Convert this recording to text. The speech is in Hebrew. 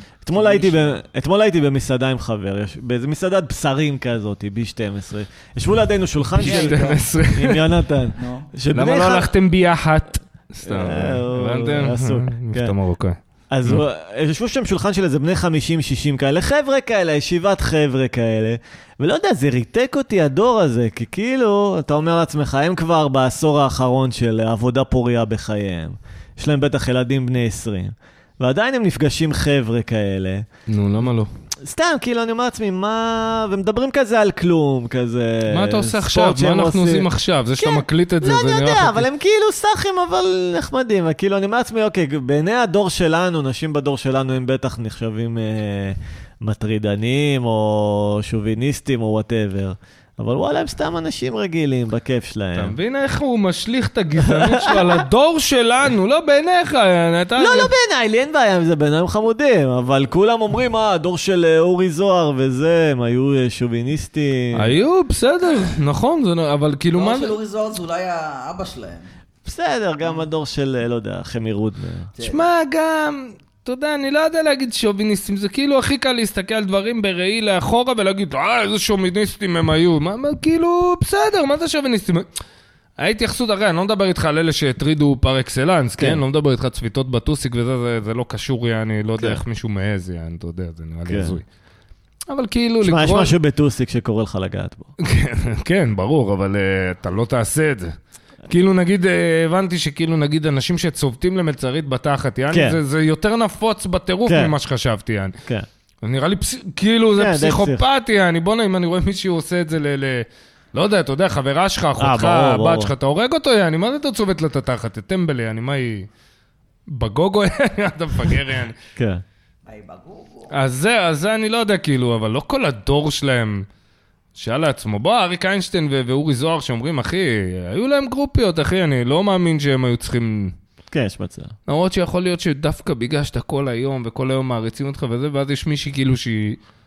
אתמול הייתי, ב... אתמול הייתי במסעדה עם חבר, יש... באיזה מסעדת בשרים כזאת, B12. ישבו לידינו שולחן של... 12. עם יונתן. נו. שבני למה לא אחד- הלכתם ביחד? סתם, אה, הוא הבנתם? עסוק, מבטא כן. מרוקאי. אז לא. הוא- ישבו שם שולחן של איזה בני 50-60 כאלה, חבר'ה כאלה, ישיבת חבר'ה כאלה. ולא יודע, זה ריתק אותי הדור הזה, כי כאילו, אתה אומר לעצמך, הם כבר בעשור האחרון של עבודה פוריה בחייהם. יש להם בטח ילדים בני 20. ועדיין הם נפגשים חבר'ה כאלה. נו, למה לא? סתם, כאילו, אני אומר לעצמי, מה... ומדברים כזה על כלום, כזה... מה אתה עושה אה, ספורט עכשיו? שהם מה אנחנו עושים עכשיו? זה שאתה כן. מקליט את זה, לא, זה אני נראה יודע, לך אבל הם כאילו סאחים, אבל נחמדים. כאילו, אני אומר לעצמי, אוקיי, בעיני הדור שלנו, נשים בדור שלנו הם בטח נחשבים אה, מטרידנים, או שוביניסטים, או וואטאבר. אבל וואלה, הם סתם אנשים רגילים, בכיף אתה שלהם. מבין איך הוא משליך את הגזענות שלו על הדור שלנו, לא בעיניך, אתה... לא, לא בעיניי, לי אין בעיה עם זה, בעיניי הם חמודים, אבל כולם אומרים, אה, הדור של אה, אורי זוהר וזה, הם היו אה, שוביניסטים. היו, בסדר, נכון, זה נ- אבל כאילו מה לא זה... של אורי זוהר זה אולי האבא שלהם. בסדר, גם הדור של, אה, לא יודע, חמי רודנר. תשמע, גם, אתה יודע, אני לא יודע להגיד שוביניסטים, זה כאילו הכי קל להסתכל על דברים בראי לאחורה ולהגיד, אה, איזה שוביניסטים הם היו. מה, מה, כאילו, בסדר, מה זה שוביניסטים? ההתייחסות, הרי אני לא מדבר איתך על אלה שהטרידו פר אקסלנס, כן? כן. לא מדבר איתך צביטות בטוסיק וזה, זה, זה לא קשור, אני לא יודע כן. איך מישהו מעז, יעני, אתה יודע, זה נראה לי כן. הזוי. אבל כאילו, תשמע, יש לקרוא... משהו בטוסיק שקורא לך לגעת בו. כן, כן, ברור, אבל אה, אתה לא תעשה את זה. כאילו נגיד, אה, הבנתי שכאילו נגיד אנשים שצובטים למצרית בתחת, יעני, כן. זה, זה יותר נפוץ בטירוף כן. ממה שחשבתי, יעני. כן. נראה לי, פס... כאילו זה כן, די פסיכופת, יעני, בוא'נה, אם אני רואה מישהו עושה את זה ל... ל... לא יודע, אתה יודע, חברה שלך, אחותך, אה, ברור, הבת ברור. שלך, אתה הורג אותו, יעני, מה זה אתה צובט לה את התחת? יא טמבל, יעני, מה היא... בגוגו, יעני, אתה מפגר, יעני. כן. היי, בגוגו. אז זה, אז זה אני לא יודע, כאילו, אבל לא כל הדור שלהם שאל לעצמו, בוא, אריק איינשטיין ו- ואורי זוהר שאומרים, אחי, היו להם גרופיות, אחי, אני לא מאמין שהם היו צריכים... כן, יש מצב. למרות שיכול להיות שדווקא בגלל שאתה כל היום, וכל היום מעריצים אותך וזה, ואז יש מישהי כאילו שהיא